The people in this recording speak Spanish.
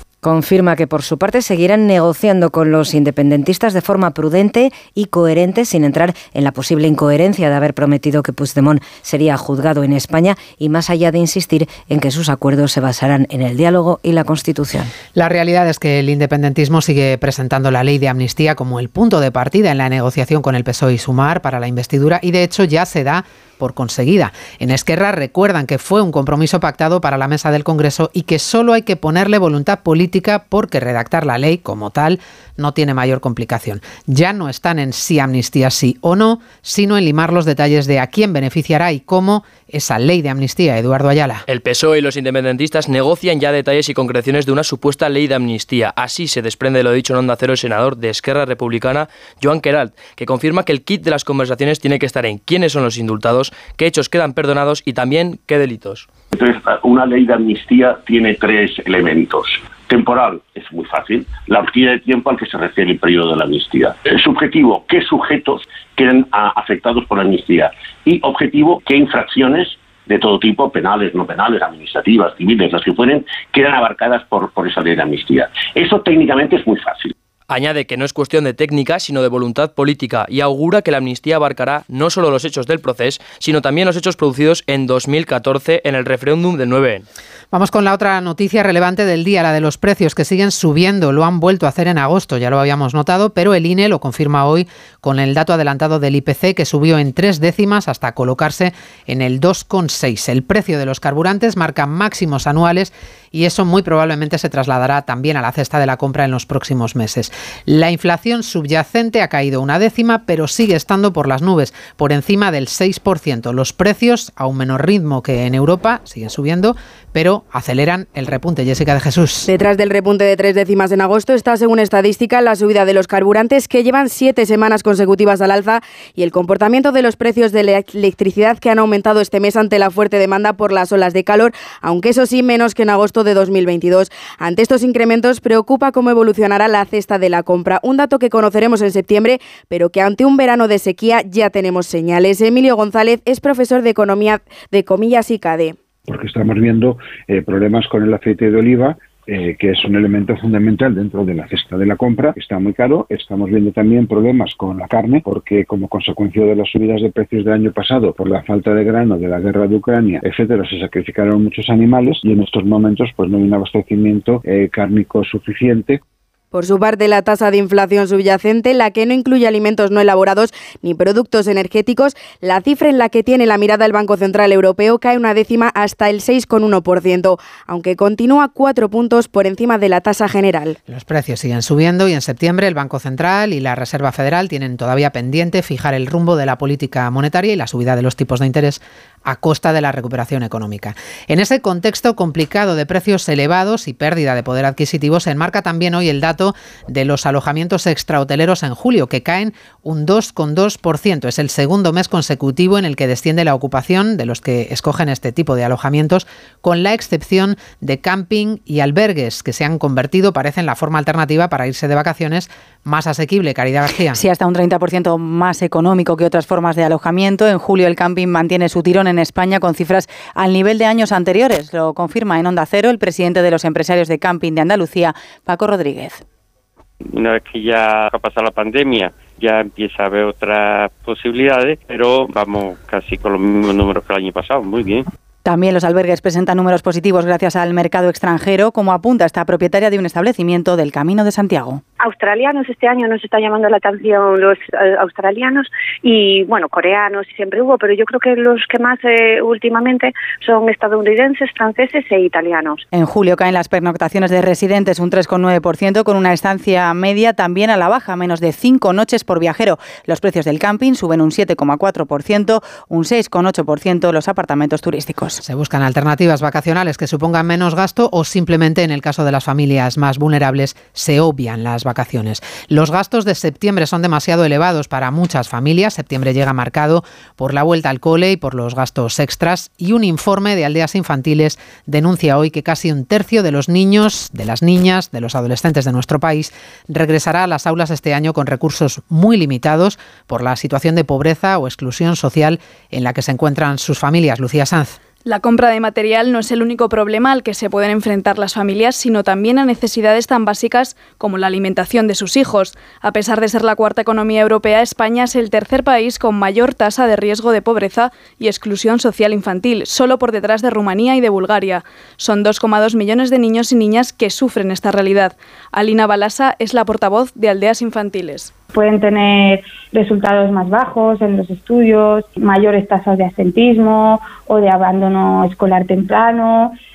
Confirma que por su parte seguirán negociando con los independentistas de forma prudente y coherente, sin entrar en la posible incoherencia de haber prometido que Puigdemont sería juzgado en España y más allá de insistir en que sus acuerdos se basarán en el diálogo y la Constitución. La realidad es que el independentismo sigue presentando la ley de amnistía como el punto de partida en la negociación con el PSOE y Sumar para la investidura y de hecho ya se da por conseguida. En Esquerra recuerdan que fue un compromiso pactado para la mesa del Congreso y que solo hay que ponerle voluntad política porque redactar la ley como tal no tiene mayor complicación. Ya no están en si amnistía sí o no, sino en limar los detalles de a quién beneficiará y cómo esa ley de amnistía, Eduardo Ayala. El PSOE y los independentistas negocian ya detalles y concreciones de una supuesta ley de amnistía. Así se desprende de lo dicho en Onda Cero el senador de Esquerra Republicana, Joan Queralt, que confirma que el kit de las conversaciones tiene que estar en quiénes son los indultados, qué hechos quedan perdonados y también qué delitos. Entonces, una ley de amnistía tiene tres elementos. Temporal, es muy fácil, la horquilla de tiempo al que se refiere el periodo de la amnistía. Subjetivo, qué sujetos quedan afectados por la amnistía. Y objetivo, qué infracciones de todo tipo, penales, no penales, administrativas, civiles, las que fueren, quedan abarcadas por, por esa ley de amnistía. Eso técnicamente es muy fácil. Añade que no es cuestión de técnica, sino de voluntad política y augura que la amnistía abarcará no solo los hechos del proceso, sino también los hechos producidos en 2014 en el referéndum del 9 Vamos con la otra noticia relevante del día, la de los precios que siguen subiendo. Lo han vuelto a hacer en agosto, ya lo habíamos notado, pero el INE lo confirma hoy con el dato adelantado del IPC que subió en tres décimas hasta colocarse en el 2,6. El precio de los carburantes marca máximos anuales y eso muy probablemente se trasladará también a la cesta de la compra en los próximos meses. La inflación subyacente ha caído una décima, pero sigue estando por las nubes, por encima del 6%. Los precios a un menor ritmo que en Europa siguen subiendo, pero aceleran el repunte. Jessica de Jesús. Detrás del repunte de tres décimas en agosto está, según estadística, la subida de los carburantes que llevan siete semanas consecutivas al alza y el comportamiento de los precios de la electricidad que han aumentado este mes ante la fuerte demanda por las olas de calor, aunque eso sí menos que en de 2022. Ante estos incrementos preocupa cómo evolucionará la cesta de la compra, un dato que conoceremos en septiembre, pero que ante un verano de sequía ya tenemos señales. Emilio González es profesor de economía de Comillas y CADE porque estamos viendo eh, problemas con el aceite de oliva eh, que es un elemento fundamental dentro de la cesta de la compra, está muy caro. Estamos viendo también problemas con la carne, porque como consecuencia de las subidas de precios del año pasado, por la falta de grano, de la guerra de Ucrania, etcétera, se sacrificaron muchos animales y en estos momentos pues no hay un abastecimiento eh, cárnico suficiente. Por su parte, la tasa de inflación subyacente, la que no incluye alimentos no elaborados ni productos energéticos, la cifra en la que tiene la mirada el Banco Central Europeo cae una décima hasta el 6,1%, aunque continúa cuatro puntos por encima de la tasa general. Los precios siguen subiendo y en septiembre el Banco Central y la Reserva Federal tienen todavía pendiente fijar el rumbo de la política monetaria y la subida de los tipos de interés a costa de la recuperación económica. En ese contexto complicado de precios elevados y pérdida de poder adquisitivo se enmarca también hoy el dato de los alojamientos extrahoteleros en julio, que caen un 2,2%. Es el segundo mes consecutivo en el que desciende la ocupación de los que escogen este tipo de alojamientos, con la excepción de camping y albergues, que se han convertido, parecen la forma alternativa para irse de vacaciones más asequible. Caridad García. Sí, hasta un 30% más económico que otras formas de alojamiento. En julio el camping mantiene su tirón en España con cifras al nivel de años anteriores. Lo confirma en Onda Cero el presidente de los empresarios de camping de Andalucía, Paco Rodríguez. Una vez que ya ha pasado la pandemia, ya empieza a haber otras posibilidades, pero vamos casi con los mismos números que el año pasado. Muy bien. También los albergues presentan números positivos gracias al mercado extranjero, como apunta esta propietaria de un establecimiento del Camino de Santiago. Australianos, este año nos está llamando la atención los eh, australianos y, bueno, coreanos siempre hubo, pero yo creo que los que más eh, últimamente son estadounidenses, franceses e italianos. En julio caen las pernoctaciones de residentes un 3,9%, con una estancia media también a la baja, menos de 5 noches por viajero. Los precios del camping suben un 7,4%, un 6,8% los apartamentos turísticos. Se buscan alternativas vacacionales que supongan menos gasto o simplemente en el caso de las familias más vulnerables se obvian las vacaciones. Los gastos de septiembre son demasiado elevados para muchas familias. Septiembre llega marcado por la vuelta al cole y por los gastos extras y un informe de aldeas infantiles denuncia hoy que casi un tercio de los niños, de las niñas, de los adolescentes de nuestro país regresará a las aulas este año con recursos muy limitados por la situación de pobreza o exclusión social en la que se encuentran sus familias. Lucía Sanz. La compra de material no es el único problema al que se pueden enfrentar las familias, sino también a necesidades tan básicas como la alimentación de sus hijos. A pesar de ser la cuarta economía europea, España es el tercer país con mayor tasa de riesgo de pobreza y exclusión social infantil, solo por detrás de Rumanía y de Bulgaria. Son 2,2 millones de niños y niñas que sufren esta realidad. Alina Balasa es la portavoz de Aldeas Infantiles pueden tener resultados más bajos en los estudios, mayores tasas de asentismo o de abandono escolar temprano